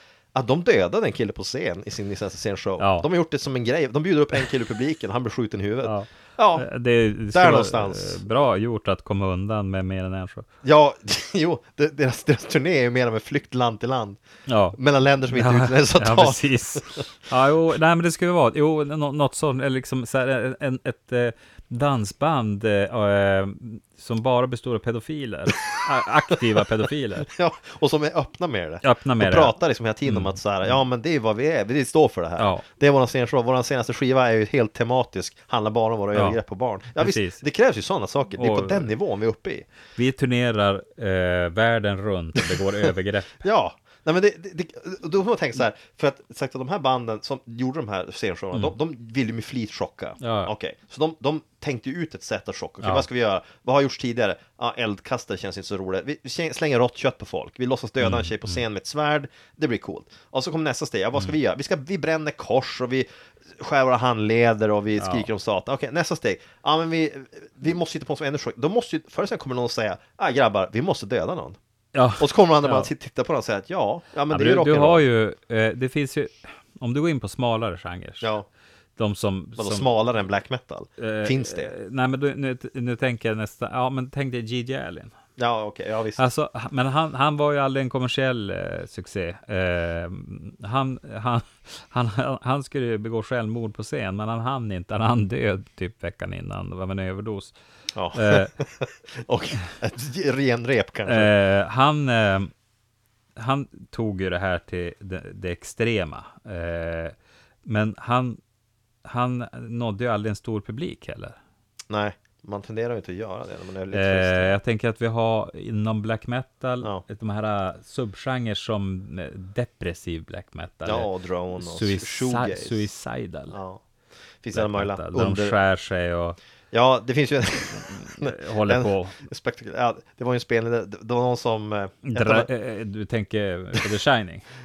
att de dödade en kille på scen i sin senaste scenshow. Ja. De har gjort det som en grej. De bjuder upp en kille i publiken, han blir skjuten i huvudet. Ja, Ja. ja, Det, är- det ska vara, någonstans. eh, bra gjort att komma undan med mer än en show. jo, de- deras, deras turné är ju mer av en flykt land till land. Ja. Mellan länder som inte har ja, utlänningsavtal. precis. Ja, jo, nej, men det skulle vara, jo, nå- något sånt, eller liksom så här, en- en, ett eh, dansband eh, eh, som bara består av pedofiler, A- aktiva pedofiler. Ja, och som är öppna med det. Öppna med och det. Mm. pratar liksom hela tiden om att så här, ja men det är vad vi är, vi står för det här. Ja. Det är vår senaste skiva, vår senaste skiva är ju helt tematisk, handlar bara om våra Ja. övergrepp på barn. Ja, Precis. visst, det krävs ju sådana saker, det är på Och- den nivån vi är uppe i. Vi turnerar eh, världen runt och begår övergrepp. Ja, nej men det, det, det, och då får man tänka så här, för att sagt att de här banden som gjorde de här scenshowerna, de, de ville ju med flit chocka. Mm. Ja, ja. Okej, så de, de tänkte ju ut ett sätt att chocka. Okej, Ja. vad ska vi göra? Vad har gjorts tidigare? Ja, eldkastare känns inte så roligt. Vi vi slänger rått kött på folk. Vi låtsas döda Mm, en tjej på scen med ett svärd. Det blir coolt. Och så kommer nästa steg. Ja, vad ska Mm. vi göra? Vi, ska, vi bränner kors och vi skär våra handleder och vi skriker om satan. Okej, nästa steg. Ja, men vi, vi måste hitta på något som är ännu chock. Då måste ju, förr eller senare kommer någon att säga, ah, grabbar, vi måste döda någon. Ja. Och så kommer andra Ja. man att titta på den och säga att ja, ja men Ja, det men är ju du, du har rock'n'roll. ju, eh, det finns ju, om du går in på smalare genrer, Ja, de som... vadå som smalare än black metal? eh, Finns det? eh, Nej, men du, nu, nu tänker jag nästan, ja men tänk dig Gigi Allen. Ja, okej, ja visst. Alltså, ha- men han, han var ju aldrig en kommersiell eh, succé. Eh, han, han, han, han skulle ju begå självmord på scen, men han hann inte. Han hann död typ veckan innan av en överdos. Ja. Eh, och ett renrep kanske. Eh, han, eh, han tog ju det här till det, det extrema. Eh, men han, han nådde ju aldrig en stor publik heller. Nej, Man tenderar ju inte att göra det när man är lite Eh, fristad. jag tänker att vi har inom black metal, Ja. de här eh, subgenrer som eh, depressiv black metal, Ja, eh, och drone och suicide, shoegaze. suicidal. Ja. Finns en black mangla metal, där de under... skär sig och Ja, det finns ju en... håller en på. Spektakulär. Ja, det var ju en spelning, där- det var någon som... eh, ett av Dra, de- eh, eh, du tänker på The Shining?